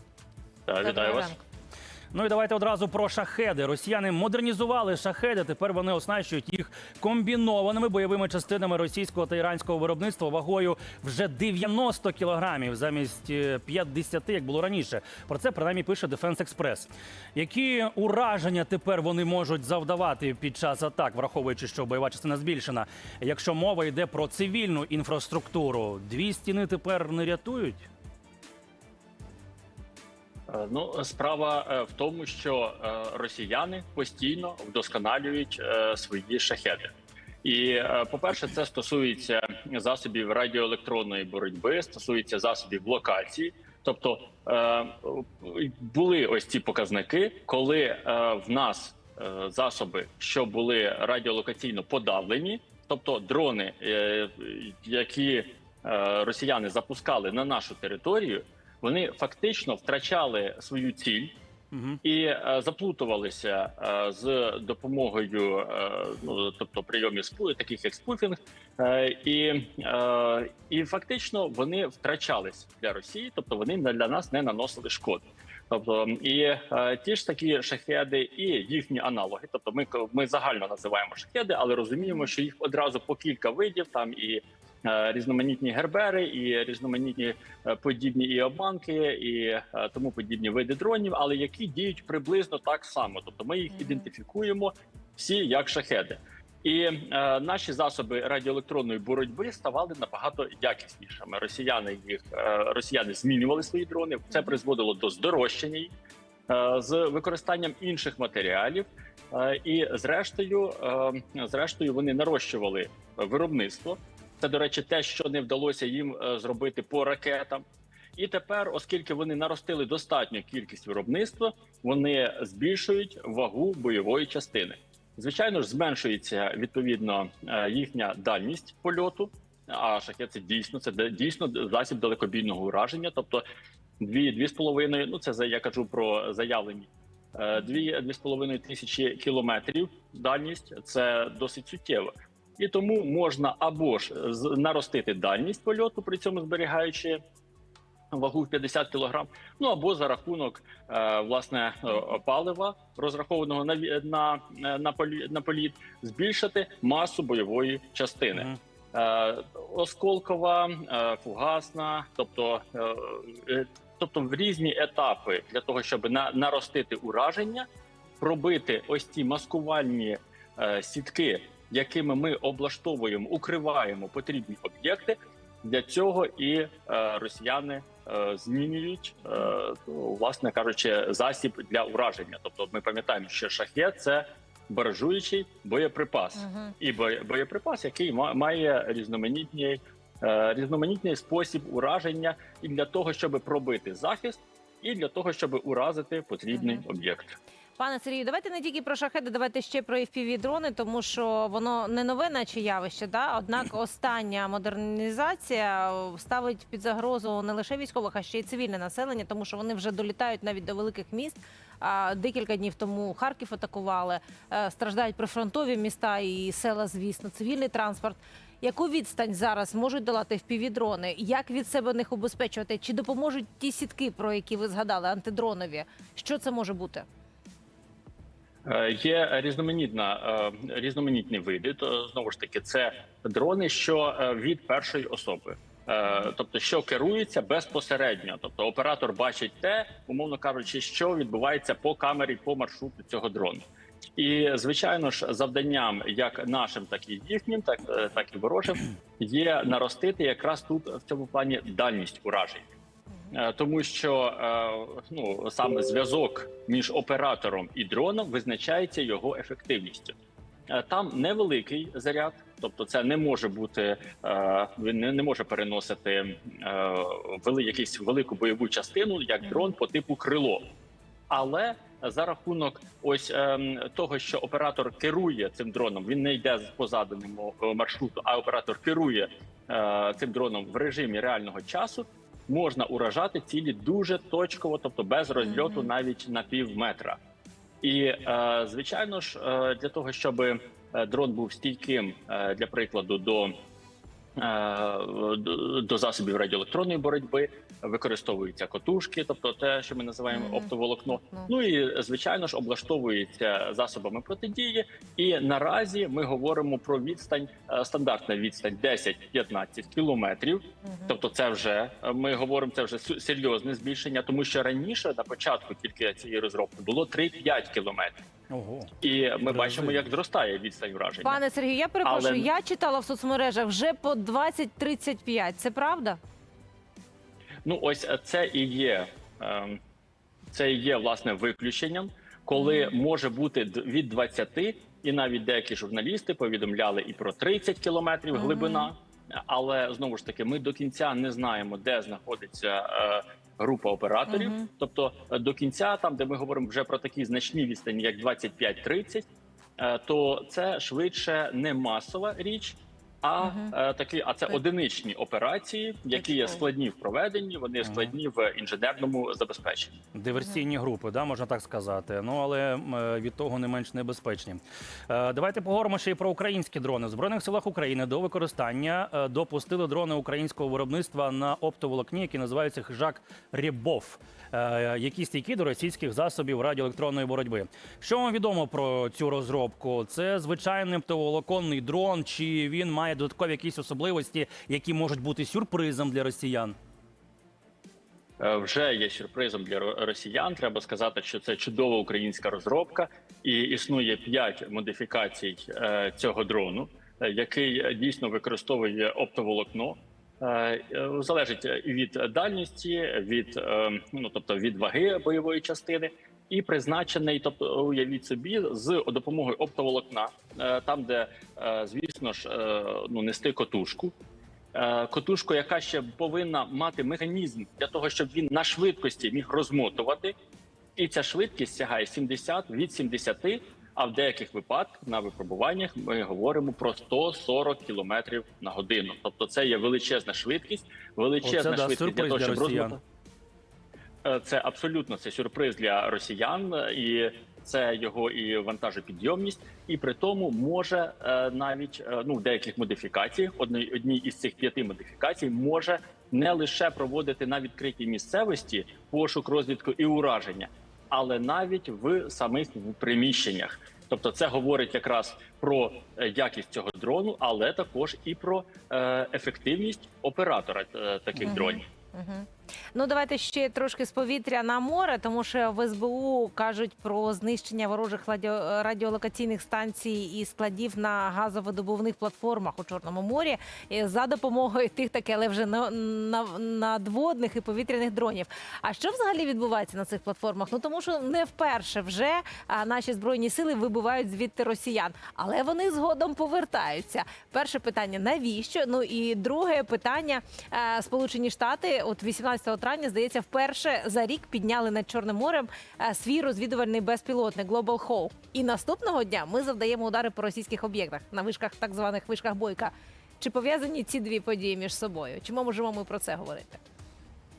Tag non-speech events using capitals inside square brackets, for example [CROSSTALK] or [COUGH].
Так, вітаю вас. ранку. Ну і давайте одразу про шахеди. Росіяни модернізували шахеди. Тепер вони оснащують їх комбінованими бойовими частинами російського та іранського виробництва вагою вже 90 кілограмів замість е, 50, як було раніше. Про це принаймні пише Defense Express. Які ураження тепер вони можуть завдавати під час атак, враховуючи, що бойова частина збільшена? Якщо мова йде про цивільну інфраструктуру, дві стіни тепер не рятують. Е, Ну, справа е, в тому, що е, росіяни постійно вдосконалюють свої шахеди. І, е, по-перше, це стосується засобів радіоелектронної боротьби, стосується засобів локації. Тобто були ось ці показники, коли в нас засоби, що були радіолокаційно подавлені, тобто дрони, які росіяни запускали на нашу територію, вони фактично втрачали свою ціль Угу. і е, заплутувалися е, з допомогою, е, ну тобто прийомів спу, таких як спуфінг, е, і, е, і фактично вони втрачались для Росії, тобто вони для нас не наносили шкоди. Тобто і е, ті ж такі шахеди, і їхні аналоги. Тобто, ми ми загально називаємо шахеди, але розуміємо, що їх одразу по кілька видів там і. Е, Різноманітні гербери і різноманітні е, подібні і обманки, і е, тому подібні види дронів, але які діють приблизно так само. Тобто ми їх ідентифікуємо всі як шахеди. І е, наші засоби радіоелектронної боротьби ставали набагато якіснішими. Росіяни їх е, росіяни змінювали свої дрони. Це призводило до здорожчання їх е, з використанням інших матеріалів. Е, і зрештою, е, зрештою, вони нарощували виробництво. Це, до речі, те, що не вдалося їм е, зробити по ракетам. І тепер, оскільки вони наростили достатню кількість виробництва, вони збільшують вагу бойової частини. Звичайно ж, зменшується відповідно е, їхня дальність польоту. А шахет це дійсно це дійсно засіб далекобійного ураження, тобто дві дві з половиною. Ну це я кажу про заявлені е, дві дві з половиною тисячі кілометрів. Дальність це досить суттєво. І тому можна або ж з- наростити дальність польоту, при цьому зберігаючи вагу в 50 кг, ну або за рахунок е, власне е, палива, розрахованого на на, е, на, полі, на політ, збільшити масу бойової частини. Мгм. Е, осколкова, е, фугасна, тобто, е, е, тобто в різні етапи для того, щоб на, наростити ураження, пробити ось ці маскувальні е, сітки, якими ми облаштовуємо, укриваємо потрібні об'єкти. Для цього і е, росіяни е, змінюють, е, власне кажучи, засіб для ураження. Тобто, ми пам'ятаємо, що шахет це баражуючий боєприпас Мгм. і боє- боєприпас, який ма- має різноманітний, е, різноманітний спосіб ураження і для того, щоб пробити захист, і для того, щоб уразити потрібний Мгм. об'єкт. Пане Сергію, давайте не тільки про шахеди, давайте ще про fpv дрони, тому що воно не нове, наче явище. Да? Однак [CLEARS THROAT] остання модернізація ставить під загрозу не лише військових, а ще й цивільне населення, тому що вони вже долітають навіть до великих міст. А Декілька днів тому Харків атакували, е, страждають прифронтові міста і села, звісно, цивільний транспорт. Яку відстань зараз можуть долати впівдрони? Як від себе них убезпечувати? Чи допоможуть ті сітки, про які ви згадали, антидронові? Що це може бути? Е, Є різноманітна е, різноманітні види. То знову ж таки, це дрони, що е, від першої особи. Тобто, що керується безпосередньо, тобто оператор бачить те, умовно кажучи, що відбувається по камері по маршруту цього дрону. І звичайно ж, завданням як нашим, так і їхнім, так, так і ворожим, є наростити якраз тут в цьому плані дальність уражень. Е, тому що е, ну саме зв'язок між оператором і дроном визначається його ефективністю. Е, Там невеликий заряд, тобто це не може бути він не, може переносити вели якусь велику бойову частину, як дрон по типу крило. Але за рахунок ось ем, того, що оператор керує цим дроном, він не йде по заданому маршруту, а оператор керує е, цим дроном в режимі реального часу. Можна уражати цілі дуже точково, тобто без розльоту навіть на пів метра. І е, звичайно ж, е, для того, щоб е, дрон був стійким, е, для прикладу, до, до- до засобів радіоелектронної боротьби, використовуються котушки, тобто те, що ми називаємо Мгм. оптоволокно. Ну. Ну і звичайно ж облаштовується засобами протидії. І наразі ми говоримо про відстань, е, стандартна відстань 10-15 кілометрів. Мгм. Тобто, це вже е, ми говоримо, це вже серйозне збільшення, тому що раніше на початку тільки цієї розробки було 3-5 кілометрів, Ого. і ми бачимо, як зростає відстань враження. Пане Сергію, я перепрошую, Але- я читала в соцмережах вже по 20-35. Це правда? Ну ось е, це і є ем, це і є власне виключенням, коли може бути д- від 20, і навіть деякі журналісти повідомляли і про 30 кілометрів глибина. Але знову ж таки, ми до кінця не знаємо, де знаходиться е, група операторів. Мгм. Тобто е, до кінця, там де ми говоримо вже про такі значні відстані, як 25-30, е, то це швидше не масова річ. А е, такі, а це одиничні операції, які є складні в проведенні, вони складні в інженерному забезпеченні. Диверсійні групи, да, можна так сказати. Ну але е, від того не менш небезпечні. Е, Давайте поговоримо ще й про українські дрони. В Збройних силах України до використання допустили дрони українського виробництва на оптоволокні, які називаються хижак Рєбов, е, які стійкі до російських засобів радіоелектронної боротьби. Що вам відомо про цю розробку? Це звичайний оптоволоконний дрон, чи він має додаткові якісь особливості, які можуть бути сюрпризом для росіян? Е, Вже є сюрпризом для росіян. Треба сказати, що це чудова українська розробка, і існує п'ять модифікацій е, цього дрону, е, який дійсно використовує оптоволокно. Залежить і від дальності, від ну тобто від ваги бойової частини, і призначений, тобто уявіть собі, з допомогою оптоволокна, е, там, де е, звісно ж е, ну нести котушку. Котушку, яка ще повинна мати механізм для того, щоб він на швидкості міг розмотувати, і ця швидкість сягає 70 від 70, а в деяких випадках на випробуваннях ми говоримо про 140 кілометрів на годину. Тобто, це є величезна швидкість, величезна Оце, да, швидкість для того, щоб розмотати. Е, Це абсолютно це сюрприз для росіян, е, і це його і вантажопідйомність, і при тому може е, навіть ну в деяких модифікаціях, одній одній із цих п'яти модифікацій, може не лише проводити на відкритій місцевості пошук, розвідку і ураження, але навіть в самих приміщеннях. Тобто, це говорить якраз про якість цього дрону, але також і про ефективність оператора таких Мгм. дронів. Угу. Ну давайте ще трошки з повітря на море, тому що в СБУ кажуть про знищення ворожих радіолокаційних станцій і складів на газовидобувних платформах у Чорному морі за допомогою тих таки, але вже на, на, надводних і повітряних дронів. А що взагалі відбувається на цих платформах? Ну тому що не вперше вже наші збройні сили вибивають звідти росіян, але вони згодом повертаються. Перше питання: навіщо? Ну і друге питання: е, Сполучені Штати, от 18 травня, здається, вперше за рік підняли над Чорним морем е, свій розвідувальний безпілотник Global Hawk. І наступного дня ми завдаємо удари по російських об'єктах на вишках, так званих вишках бойка. Чи пов'язані ці дві події між собою? Чи можемо ми про це говорити?